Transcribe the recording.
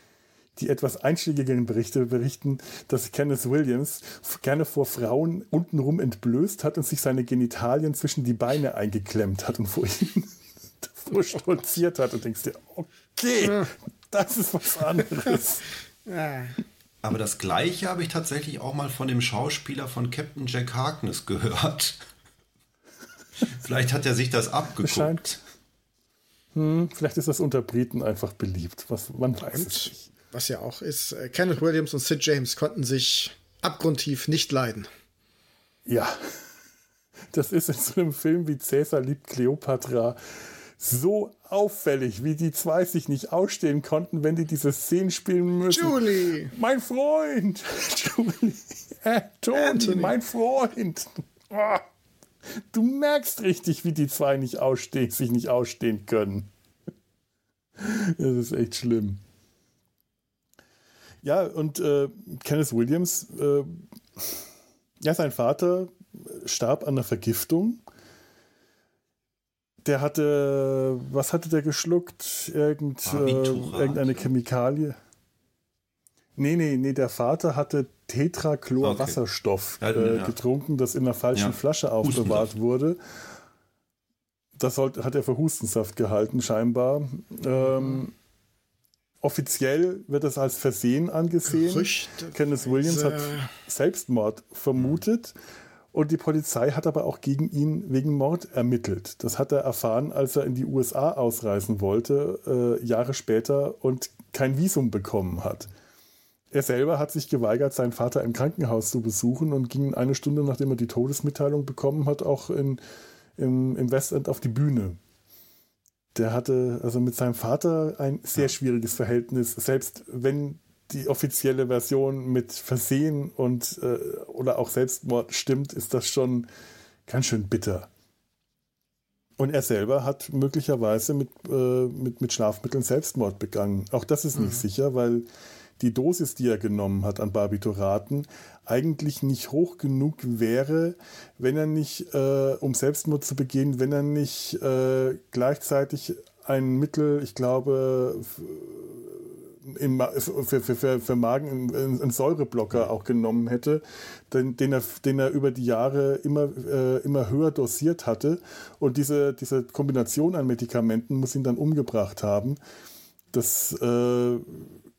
die etwas einschlägigen Berichte berichten, dass Kenneth Williams gerne vor Frauen untenrum entblößt hat und sich seine Genitalien zwischen die Beine eingeklemmt hat und vor ihnen davor stolziert hat und denkst dir, okay, das ist was anderes. Aber das gleiche habe ich tatsächlich auch mal von dem Schauspieler von Captain Jack Harkness gehört. Vielleicht hat er sich das abgeguckt. Scheint, hm, vielleicht ist das unter Briten einfach beliebt. Was, man weiß es nicht was ja auch ist, äh, Kenneth Williams und Sid James konnten sich abgrundtief nicht leiden. Ja, das ist in so einem Film wie Cäsar liebt Cleopatra so auffällig, wie die zwei sich nicht ausstehen konnten, wenn die diese Szenen spielen müssen. Julie! Mein Freund! Julie! Äh, Tony, Anthony. mein Freund! Oh, du merkst richtig, wie die zwei nicht ausstehen, sich nicht ausstehen können. Das ist echt schlimm. Ja, und äh, Kenneth Williams, äh, ja, sein Vater starb an einer Vergiftung. Der hatte, was hatte der geschluckt? Irgend, äh, irgendeine Chemikalie. Nee, nee, nee, der Vater hatte Tetrachlorwasserstoff okay. äh, getrunken, das in einer falschen ja. Flasche aufbewahrt wurde. Das hat er für Hustensaft gehalten, scheinbar. Ähm, Offiziell wird es als Versehen angesehen. Gerüchte. Kenneth Williams hat Selbstmord vermutet. Und die Polizei hat aber auch gegen ihn wegen Mord ermittelt. Das hat er erfahren, als er in die USA ausreisen wollte, äh, Jahre später, und kein Visum bekommen hat. Er selber hat sich geweigert, seinen Vater im Krankenhaus zu besuchen und ging eine Stunde, nachdem er die Todesmitteilung bekommen hat, auch in, im, im Westend auf die Bühne der hatte also mit seinem Vater ein sehr schwieriges Verhältnis, selbst wenn die offizielle Version mit Versehen und äh, oder auch Selbstmord stimmt, ist das schon ganz schön bitter. Und er selber hat möglicherweise mit, äh, mit, mit Schlafmitteln Selbstmord begangen. Auch das ist nicht mhm. sicher, weil die Dosis, die er genommen hat an Barbituraten, eigentlich nicht hoch genug wäre, wenn er nicht, äh, um Selbstmord zu begehen, wenn er nicht äh, gleichzeitig ein Mittel, ich glaube, im, für, für, für, für Magen einen Säureblocker auch genommen hätte, den, den, er, den er über die Jahre immer, äh, immer höher dosiert hatte. Und diese, diese Kombination an Medikamenten muss ihn dann umgebracht haben. Das äh,